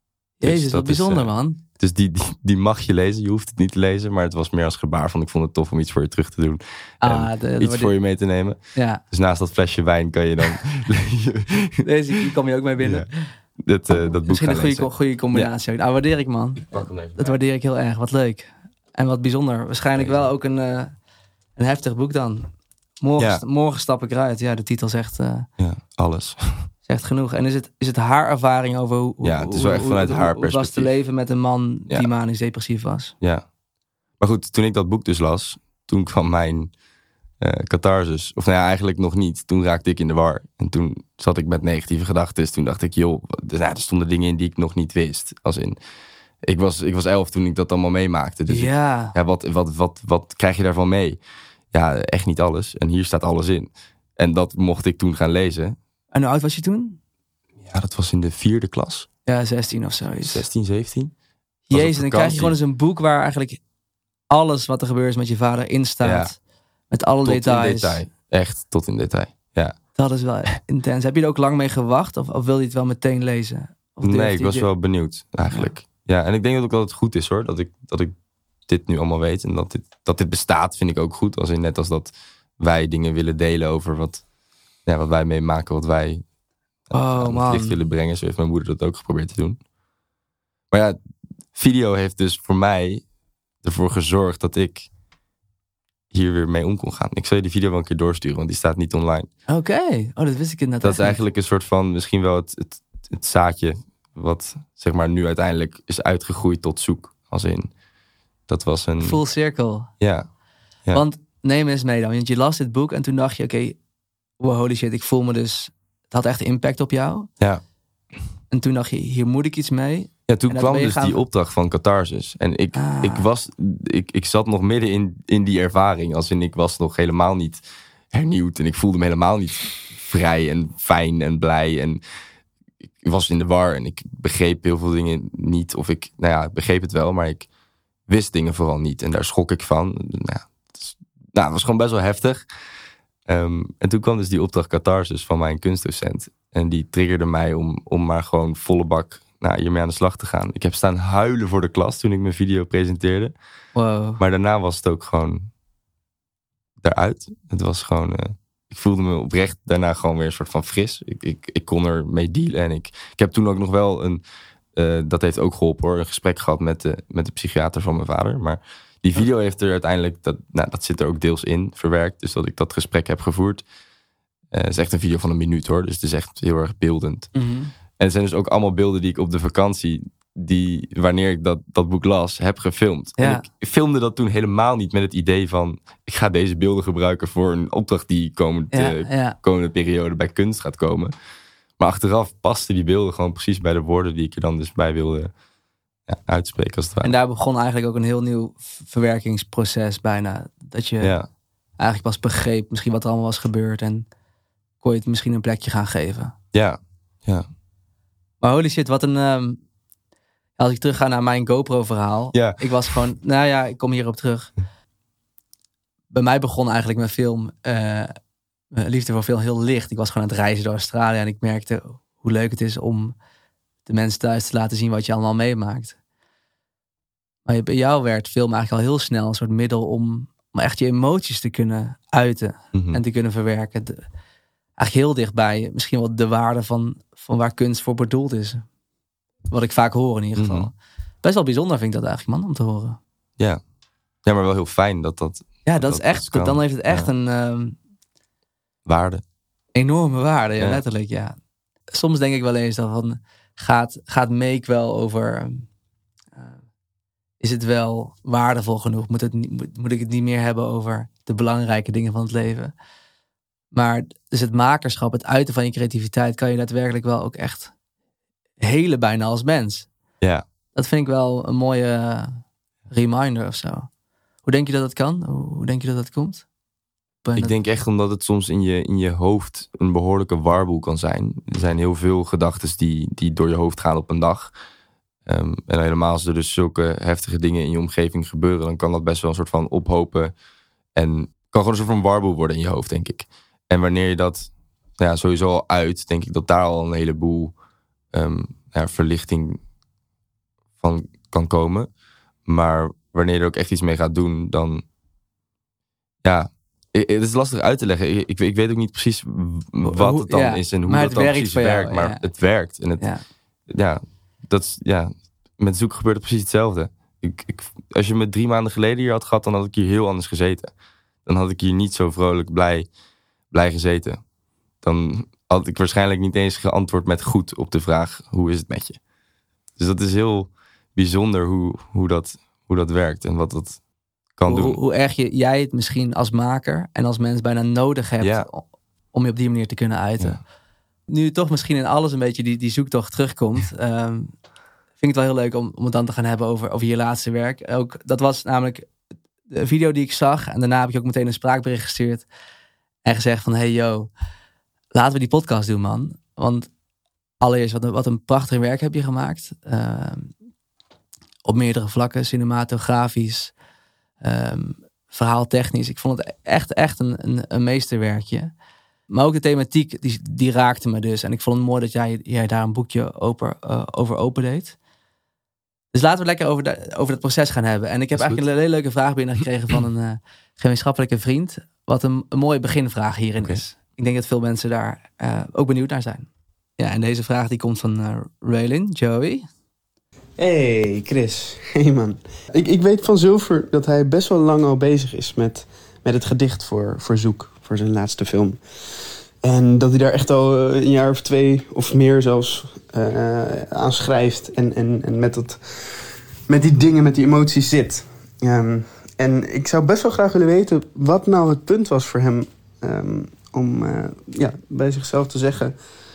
Dus Jezus, wat dat is, bijzonder eh, man. Dus die, die, die mag je lezen. Je hoeft het niet te lezen. Maar het was meer als gebaar van ik vond het tof om iets voor je terug te doen. Ah, en de, de- iets voor je mee te nemen. Ja, Dus naast dat flesje wijn kan je dan deze kom je ook mee binnen. Ja, dat, eh, dat boek Misschien een goede, goede combinatie. ook. Nou, waardeer ik man. Pak hem even Dat waardeer ik heel erg. Wat leuk. En wat bijzonder. Waarschijnlijk wel ook een, eh, een heftig boek dan. Morgen, Ja. morgen stap ik eruit. Ja, de titel zegt, eh, Ja, alles. Zegt genoeg. En is het, is het haar ervaring over hoe, Ja, het is wel hoe- echt vanuit hoe- haar hoe was te leven met een man Ja. die manisch depressief was? Ja. Maar goed, toen ik dat boek dus las, toen kwam mijn eh catharsis. Of nou ja, eigenlijk nog niet. Toen raakte ik in de war. En toen zat ik met negatieve gedachten. Dus toen dacht ik, joh, wat- nou, er stonden dingen in die ik nog niet wist. Als in, ik was, ik was elf toen ik dat allemaal meemaakte. Dus ik- ja. ja, wat, wat, wat, wat krijg je daarvan mee? Ja, echt niet alles. En hier staat alles in. En dat mocht ik toen gaan lezen. En hoe oud was je toen? Ja, dat was in de vierde klas. Ja, 16 of zoiets. 16, 17. was Jezus, dan krijg je gewoon eens een boek waar eigenlijk alles wat er gebeurt met je vader in staat. Met alle Tot details. in detail. Echt tot in detail. Ja. Dat is wel intens. Heb je er ook lang mee gewacht? Of, of wil je het wel meteen lezen? Of Nee, ik was dit- wel benieuwd eigenlijk. Ja. en ik denk dat ook dat het goed is hoor. Dat ik, dat ik dit nu allemaal weet. En dat dit, dat dit bestaat vind ik ook goed. Als in net als dat wij dingen willen delen over wat, ja, wat wij meemaken. Wat wij Oh, aan het licht willen brengen. Zo heeft mijn moeder dat ook geprobeerd te doen. Maar ja, video heeft dus voor mij ervoor gezorgd dat ik hier weer mee om kon gaan. Ik zal je die video wel een keer doorsturen, want die staat niet online. Oké. Oh, dat wist ik inderdaad Dat is eigenlijk een soort van, misschien wel het, het, het zaadje wat zeg maar nu uiteindelijk is uitgegroeid tot zoek. Als in, dat was een. Full circle. ja, Ja. Want neem eens mee dan. Want je las dit boek en toen dacht je, oké, wow, holy shit, ik voel me dus... Het had echt impact op jou. ja. En toen dacht je, hier moet ik iets mee. Ja, toen kwam dus gaan- die opdracht van Catharsis. En ik, Ah. ik, was, ik, ik zat nog midden in, in die ervaring. Als in, ik was nog helemaal niet hernieuwd. En ik voelde me helemaal niet vrij en fijn en blij. En ik was in de war en ik begreep heel veel dingen niet. Of ik, nou ja, ik begreep het wel, maar ik wist dingen vooral niet. En daar schrok ik van. Nou, ja, het, is- nou, het was gewoon best wel heftig. Ehm, en toen kwam dus die opdracht Catharsis van mijn kunstdocent. En die triggerde mij om, om maar gewoon volle bak nou, hiermee aan de slag te gaan. Ik heb staan huilen voor de klas toen ik mijn video presenteerde. Wow. Maar daarna was het ook gewoon eruit. Het was gewoon... eh, ik voelde me oprecht daarna gewoon weer een soort van fris. Ik, ik, ik kon er mee dealen. En ik, ik heb toen ook nog wel een... eh, dat heeft ook geholpen hoor. Een gesprek gehad met de, met de psychiater van mijn vader. Maar die video heeft er uiteindelijk... Dat, nou, dat zit er ook deels in verwerkt. Dus dat ik dat gesprek heb gevoerd. Eh, het is echt een video van een minuut hoor. Dus het is echt heel erg beeldend. Mhm. En het zijn dus ook allemaal beelden die ik op de vakantie, die wanneer ik dat, dat boek las, heb gefilmd. Ja. En ik filmde dat toen helemaal niet met het idee van, ik ga deze beelden gebruiken voor een opdracht die komende, Ja, ja. komende periode bij kunst gaat komen. Maar achteraf pasten die beelden gewoon precies bij de woorden die ik er dan dus bij wilde ja, uitspreken als het ware. En daar begon eigenlijk ook een heel nieuw verwerkingsproces bijna. Dat je ja. eigenlijk pas begreep misschien wat er allemaal was gebeurd. En kon je het misschien een plekje gaan geven. ja, ja, Maar holy shit, wat een... ehm, als ik terug ga naar mijn GoPro-verhaal. Ja. Ik was gewoon... Nou ja, ik kom hierop terug. Bij mij begon eigenlijk mijn film... eh, liefde voor film heel licht. Ik was gewoon aan het reizen door Australië. En ik merkte hoe leuk het is om de mensen thuis te laten zien wat je allemaal meemaakt. Maar bij jou werd film eigenlijk al heel snel een soort middel om, om echt je emoties te kunnen uiten Mhm. en te kunnen verwerken. De- eigenlijk heel dichtbij misschien wel de waarde van, van waar kunst voor bedoeld is. Wat ik vaak hoor in ieder geval. Mhm. Best wel bijzonder vind ik dat eigenlijk, man, om te horen. ja. ja, maar wel heel fijn dat dat Ja, dat, Dat is echt, kan. dan heeft het echt Ja. een ehm, waarde. enorme waarde, ja, Ja. letterlijk, ja. Soms denk ik wel eens dat van, gaat, gaat Make wel over, eh, is het wel waardevol genoeg? Moet, het niet, moet, moet ik het niet meer hebben over de belangrijke dingen van het leven? Maar dus het makerschap, het uiten van je creativiteit, kan je daadwerkelijk wel ook echt helen bijna als mens. Ja. Dat vind ik wel een mooie reminder of zo. Hoe denk je dat dat kan? Hoe, hoe denk je dat dat komt? Ik dat- denk echt omdat het soms in je, in je hoofd een behoorlijke warboel kan zijn. Er zijn heel veel gedachten die, die door je hoofd gaan op een dag. Ehm, en helemaal als er dus zulke heftige dingen in je omgeving gebeuren, dan kan dat best wel een soort van ophopen. En kan gewoon een soort van warboel worden in je hoofd, denk ik. En wanneer je dat nou ja, sowieso al uit, denk ik dat daar al een heleboel ehm, ja, verlichting van kan komen. Maar wanneer je er ook echt iets mee gaat doen, dan ja, het is lastig uit te leggen. Ik, ik, ik weet ook niet precies wat Hoe- het dan ja, is en hoe maar dat dan werkt precies jou, werkt. Maar ja. het werkt. En het, Ja. ja, dat is, ja, met zoeken gebeurt het precies hetzelfde. Ik, ik, als je me drie maanden geleden hier had gehad, dan had ik hier heel anders gezeten. Dan had ik hier niet zo vrolijk blij, blij gezeten. Dan had ik waarschijnlijk niet eens geantwoord met goed op de vraag: hoe is het met je? Dus dat is heel bijzonder hoe, hoe, dat, hoe dat werkt en wat dat kan hoe, doen. hoe erg je, jij het misschien als maker en als mens bijna nodig hebt Ja. om je op die manier te kunnen uiten. Ja. Nu je toch misschien in alles een beetje die, die zoektocht terugkomt, ehm, vind ik het wel heel leuk om, om het dan te gaan hebben over, over je laatste werk. Ook, dat was namelijk de video die ik zag en daarna heb ik ook meteen een spraakbericht gestuurd en gezegd van hey yo, laten we die podcast doen man. Want allereerst, wat een, wat een prachtig werk heb je gemaakt. Ehm, op meerdere vlakken, cinematografisch, ehm verhaaltechnisch. Ik vond het echt, echt een, een, een meesterwerkje. Maar ook de thematiek, die, die raakte me dus. En ik vond het mooi dat jij, jij daar een boekje over, uh, over opendeed. Dus laten we lekker over, de, over dat proces gaan hebben. En ik heb eigenlijk een hele leuke vraag binnengekregen van een uh, gemeenschappelijke vriend. Wat een, een mooie beginvraag hierin is. Ik denk dat veel mensen daar uh, ook benieuwd naar zijn. Ja, en deze vraag die komt van Raylin, Joey. Hey Chris, hey man. Ik, ik weet van Zilver dat hij best wel lang al bezig is met, met het gedicht voor, voor Zoek, voor zijn laatste film. En dat hij daar echt al een jaar of twee of meer zelfs uh, aan schrijft. En, en, en met, dat, met die dingen, met die emoties zit. Um, en ik zou best wel graag willen weten wat nou het punt was voor hem um, om uh, ja, bij zichzelf te zeggen: